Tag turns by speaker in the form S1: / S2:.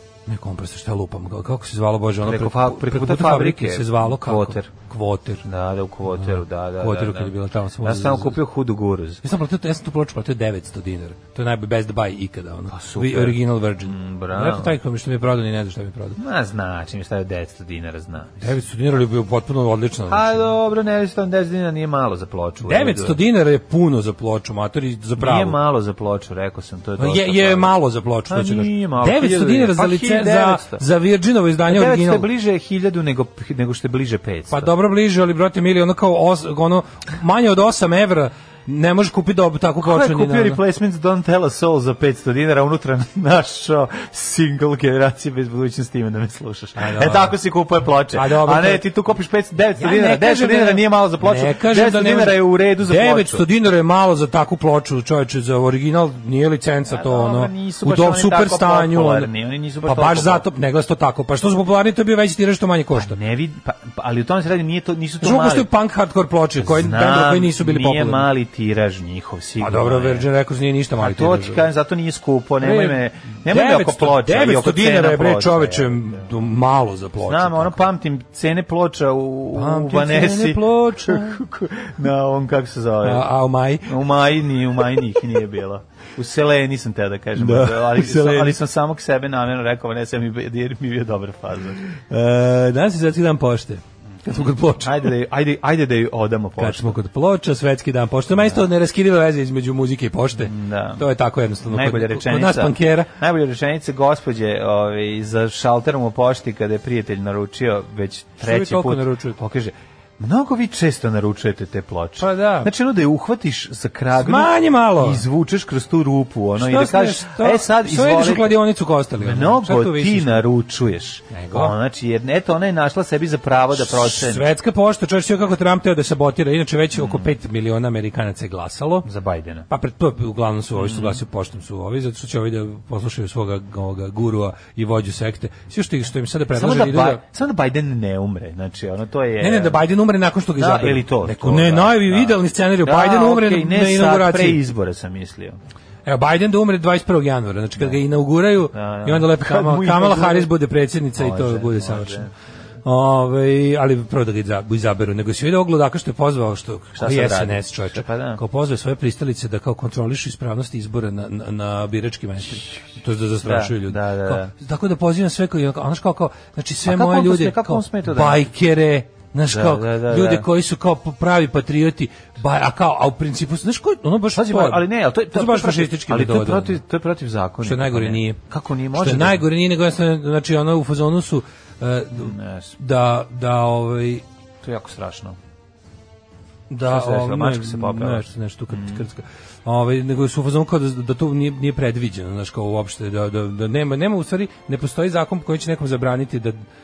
S1: Ne kompresor, šta lupam, kako se zvalo, bože, ono
S2: Preko fa- preko puta fabrike.
S1: se zvalo kako?
S2: Kvoter.
S1: kvoter.
S2: Da, da, u kvoteru, da, da.
S1: Kvoteru
S2: da, da.
S1: kad je bila tamo sam
S2: Ja sam tamo
S1: za-
S2: kupio Hudu Guruz.
S1: Ja sam platio, ja sam tu ploču platio 900 dinara. To je najbolji best buy ikada, ono.
S2: Pa, super.
S1: Original Virgin.
S2: Mm, bravo.
S1: Vjerojatno taj koji mi što mi je prodao, ni ne zna šta mi je prodao.
S2: Ma, znači, mi šta je 900 dinara, zna.
S1: 900 dinara je bio potpuno odlično.
S2: A
S1: Znači.
S2: dobro, ne, 10 dinara nije malo za ploču.
S1: 900 dinara je puno za ploču, mater, i za pravo.
S2: Nije malo za ploču, rekao sam, to je dosta.
S1: je, je
S2: para.
S1: malo za ploču,
S2: A,
S1: to ću kažem.
S2: nije malo,
S1: 900
S2: hiljadu
S1: dinara za,
S2: je. Pa,
S1: lice, za,
S2: 900.
S1: za Virginovo izdanje
S2: 900 je
S1: original.
S2: bliže 1000 nego, nego što je bliže 500.
S1: Pa dobro bliže, ali brate mili, ono kao os, ono, manje od 8 evra ne možeš kupiti dobu tako
S2: Ko je
S1: ploču. ni na-
S2: kupio replacement Don't Tell a Soul za 500 dinara, unutra našao single generacije bez budućnosti ime da me slušaš.
S1: dobro.
S2: E tako se kupuje ploče.
S1: A dobro,
S2: A ne,
S1: to-
S2: ti tu kopiš 500, 900
S1: Ja ne
S2: dinara, 900
S1: kažem da-
S2: dinara nije malo za ploču,
S1: Ne kažem
S2: 900
S1: da ne
S2: dinara
S1: može-
S2: je u redu za
S1: 900
S2: ploču.
S1: dinara je malo za takvu ploču, čoveče, za original nije licenca to
S2: dobro,
S1: ono.
S2: nisu
S1: U
S2: baš
S1: tom
S2: oni
S1: super
S2: tako
S1: stanju. ono.
S2: popularni, oni nisu baš
S1: pa baš
S2: toliko
S1: zato ne glas to tako. Pa što su popularni, to bi veći tiraž što manje košta.
S2: Ne vid, pa, pa, ali u tom se radi, nije to, nisu to
S1: Žuko
S2: mali.
S1: postoje punk hardcore ploče koje bendovi pa- koji nisu bili
S2: pa Nije
S1: popularni.
S2: mali tiraž njihov, sigurno.
S1: A dobro,
S2: je.
S1: Virgin Records nije ništa
S2: A
S1: mali
S2: to
S1: tiraž.
S2: ti kažem, zato nije skupo, nemoj me, nemoj me oko
S1: 900
S2: ploča.
S1: 900 dinara je bre čoveče
S2: čoveče.
S1: malo za ploču.
S2: Znam, ono
S1: tako.
S2: pamtim cene ploča u, u
S1: Pamtim
S2: Vanesi.
S1: cene ploča.
S2: Na on kako se zove.
S1: A, a u maji?
S2: U Majini, u Majini ih nije bilo. U Seleni nisam teo da kažem,
S1: Da, u
S2: ali, sam,
S1: Seleni.
S2: ali sam samog sebe namjerno rekao, ne sam mi, bi- jer mi je bio dobar fazor.
S1: E, danas je svetski dan pošte. Kad smo kod ploča.
S2: Ajde da, ju- ajde, ajde da ju odamo
S1: Kad
S2: poštu.
S1: smo kod ploča, svetski dan pošte. Ima isto neraskidiva veze između muzike i pošte.
S2: Da.
S1: To je tako jednostavno. Kod-
S2: Najbolja
S1: kod-
S2: rečenica.
S1: Kod nas pankera.
S2: Najbolja rečenica gospođe, ovaj za šalterom u pošti kada je prijatelj naručio već
S1: vi
S2: treći
S1: toliko
S2: put.
S1: naručujete?
S2: Pokaže. Mnogo vi često naručujete te ploče.
S1: Pa da.
S2: Znači ono da je uhvatiš za kragnu.
S1: Smanji malo.
S2: I izvučeš kroz tu rupu, ono i da
S1: Što smiješ,
S2: kažeš,
S1: to-
S2: e sad
S1: što ideš u
S2: izvolite.
S1: kladionicu ko ostali? ono? Šta
S2: Mnogo
S1: tu
S2: ti
S1: visiš?
S2: naručuješ.
S1: Nego?
S2: Ono, znači, jer, eto, ona je našla sebi za pravo da proceni.
S1: Svetska pošta, čovječ, sve kako Trump teo da sabotira. Inače, već oko 5 miliona Amerikanaca je glasalo.
S2: Mm. Za Mm. Bajdena.
S1: Pa pred to uglavnom su ovi su glasio poštom su ovi zato što će ovi da poslušaju svoga ovoga gurua i vođu sekte. Svi što ih što im sada
S2: Samo
S1: predlaže
S2: da,
S1: idu
S2: Ba-
S1: da
S2: samo da Biden ne umre. Znači, ono, to je...
S1: Ne, ne, da Biden umre nakon što ga
S2: Da,
S1: izaberu.
S2: ili to,
S1: Neko,
S2: to,
S1: ne,
S2: da,
S1: najvi
S2: da.
S1: idealni scenarij,
S2: Da,
S1: Biden umre
S2: okej,
S1: na-
S2: ne
S1: na
S2: sad,
S1: inauguraciji.
S2: pre izbora sam mislio.
S1: Evo, Biden da umre 21. januara, znači kad ga inauguraju
S2: Da, da.
S1: i onda lepo
S2: Kad mu
S1: Kamala,
S2: inauguraju-
S1: Kamala Harris bude predsjednica i to
S2: Može,
S1: bude
S2: može.
S1: savršeno. Ove, ali prvo da ga iza- izaberu, nego se vidio oglodaka što je pozvao što
S2: Šta
S1: koji je
S2: sad radi?
S1: SNS čovječe,
S2: Pa da.
S1: kao pozvao je svoje pristalice da kao kontrolišu ispravnost izbora na, na, na biračkim mestima. To je da zastrašuju
S2: Da,
S1: ljudi.
S2: da, da,
S1: Kao,
S2: da.
S1: tako da pozivam sve koji, ono kao, kao, znači sve
S2: A kako
S1: moje
S2: on to
S1: ljude,
S2: sme- kako
S1: kao,
S2: on sme to da-
S1: bajkere, znaš
S2: Da,
S1: kao,
S2: da, da,
S1: ljude
S2: da.
S1: koji su kao pravi patrioti, ba, a kao, a u principu, znaš koji, ono baš,
S2: Pazi,
S1: to je-
S2: ali ne, ali to je
S1: su baš fašistički
S2: ali to je
S1: metode, ono.
S2: protiv, to je protiv zakona. Pa
S1: Što je najgore
S2: Ne.
S1: nije.
S2: Kako nije
S1: Što
S2: može?
S1: je
S2: da-
S1: najgore nije, nego jednostavno, znači ono u fazonu su e,
S2: Ne,
S1: da, da, ovaj,
S2: to je jako strašno.
S1: da,
S2: se desilo?
S1: ovaj,
S2: Mačka se popela. Mhm.
S1: Nešto, nešto tu krt- krcka. Ovaj, nego su u fazonu kao da, da to nije, nije predviđeno, znaš, kao uopšte, da, da, da nema, nema, u stvari, ne postoji zakon koji će nekom zabraniti da